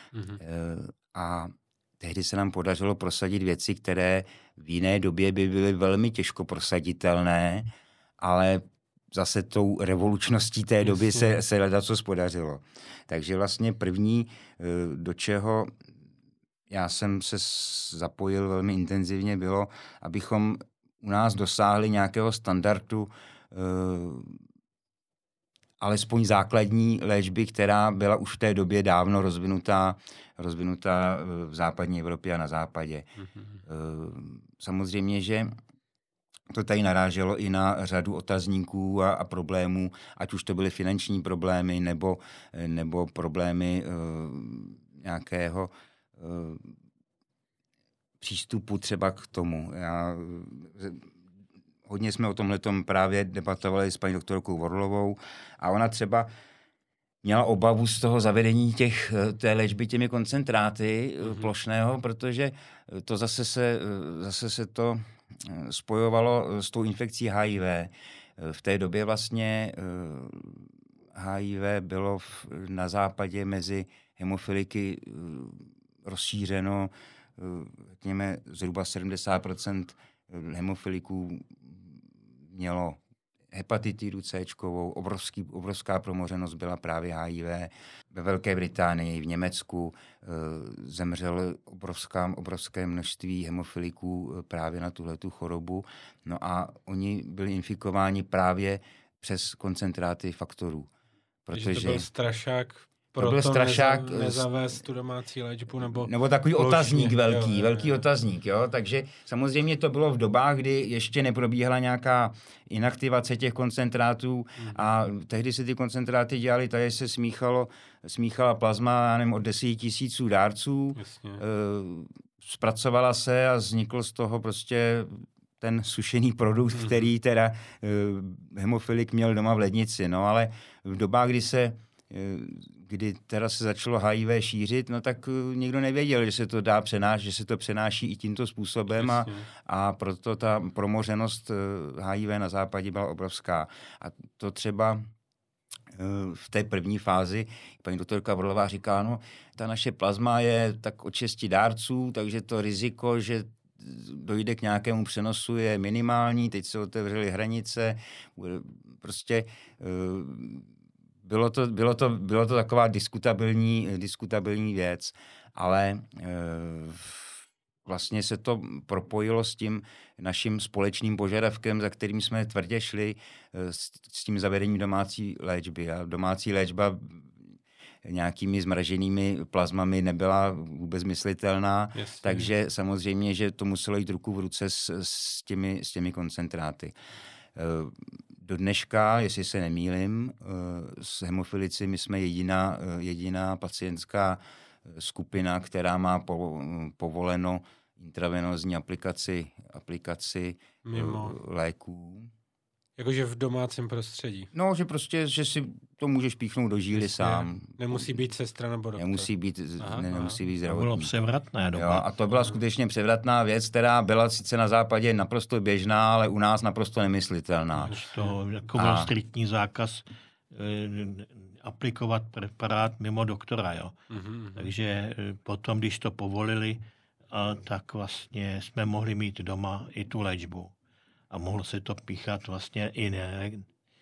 mm-hmm. a tehdy se nám podařilo prosadit věci, které v jiné době by byly velmi těžko prosaditelné, ale zase tou revolučností té doby se, se hledat, co spodařilo. Takže vlastně první, eh, do čeho já jsem se zapojil velmi intenzivně, bylo, abychom u nás dosáhli nějakého standardu alespoň základní léčby, která byla už v té době dávno rozvinutá, rozvinutá v západní Evropě a na západě. Mm-hmm. Samozřejmě, že to tady naráželo i na řadu otazníků a, a problémů, ať už to byly finanční problémy nebo, nebo problémy uh, nějakého přístupu třeba k tomu. Já, hodně jsme o tomhle právě debatovali s paní doktorkou Vorlovou a ona třeba měla obavu z toho zavedení těch, té léčby těmi koncentráty mm-hmm. plošného, protože to zase se, zase se to spojovalo s tou infekcí HIV. V té době vlastně HIV bylo v, na západě mezi hemofiliky rozšířeno, řekněme, zhruba 70% hemofiliků mělo hepatitidu C, obrovský, obrovská promořenost byla právě HIV. Ve Velké Británii, v Německu e, zemřelo obrovská, obrovské množství hemofiliků eh, právě na tuhle chorobu. No a oni byli infikováni právě přes koncentráty faktorů. Protože to byl strašák proto to byl strašák. Neza, nezavést tu domácí léčbu, nebo... Nebo takový plošně. otazník velký, jo, velký jo. otazník, jo. Takže samozřejmě to bylo v dobách, kdy ještě neprobíhala nějaká inaktivace těch koncentrátů hmm. a tehdy se ty koncentráty dělaly, tady se smíchalo, smíchala plazma, já nevím, od 10 tisíců dárců, Jasně. E, zpracovala se a vznikl z toho prostě ten sušený produkt, hmm. který teda e, hemofilik měl doma v lednici. No ale v dobách, kdy se kdy teda se začalo HIV šířit, no tak eh, nikdo nevěděl, že se to dá přenášet, že se to přenáší i tímto způsobem a, a proto ta promořenost HIV eh, na západě byla obrovská. A to třeba eh, v té první fázi paní doktorka Vrlová říká, no ta naše plazma je tak od šesti dárců, takže to riziko, že dojde k nějakému přenosu je minimální, teď se otevřely hranice, prostě bylo to, bylo to, bylo to taková diskutabilní, diskutabilní věc, ale e, vlastně se to propojilo s tím naším společným požadavkem, za kterým jsme tvrdě šli e, s, s tím zavedením domácí léčby. A domácí léčba nějakými zmraženými plazmami nebyla vůbec myslitelná, Jasně. takže samozřejmě, že to muselo jít ruku v ruce s, s, těmi, s těmi koncentráty. Eh, do dneška, jestli se nemýlim, eh, s hemofilici my jsme jediná, eh, jediná pacientská skupina, která má povoleno intravenózní aplikaci, aplikaci Mimo. léků. Jakože v domácím prostředí. No, že prostě, že si to můžeš píchnout do žíly Jasně. sám. Nemusí být sestra nebo doktor. Nemusí být, aha, ne, nemusí být zdravotní. To bylo převratné doma. Jo, a to byla skutečně převratná věc, která byla sice na západě naprosto běžná, ale u nás naprosto nemyslitelná. Toho jako byl a... striktní zákaz e, aplikovat preparát mimo doktora. Jo. Mm-hmm. Takže e, potom, když to povolili, a, tak vlastně jsme mohli mít doma i tu léčbu a mohlo se to píchat vlastně i ne,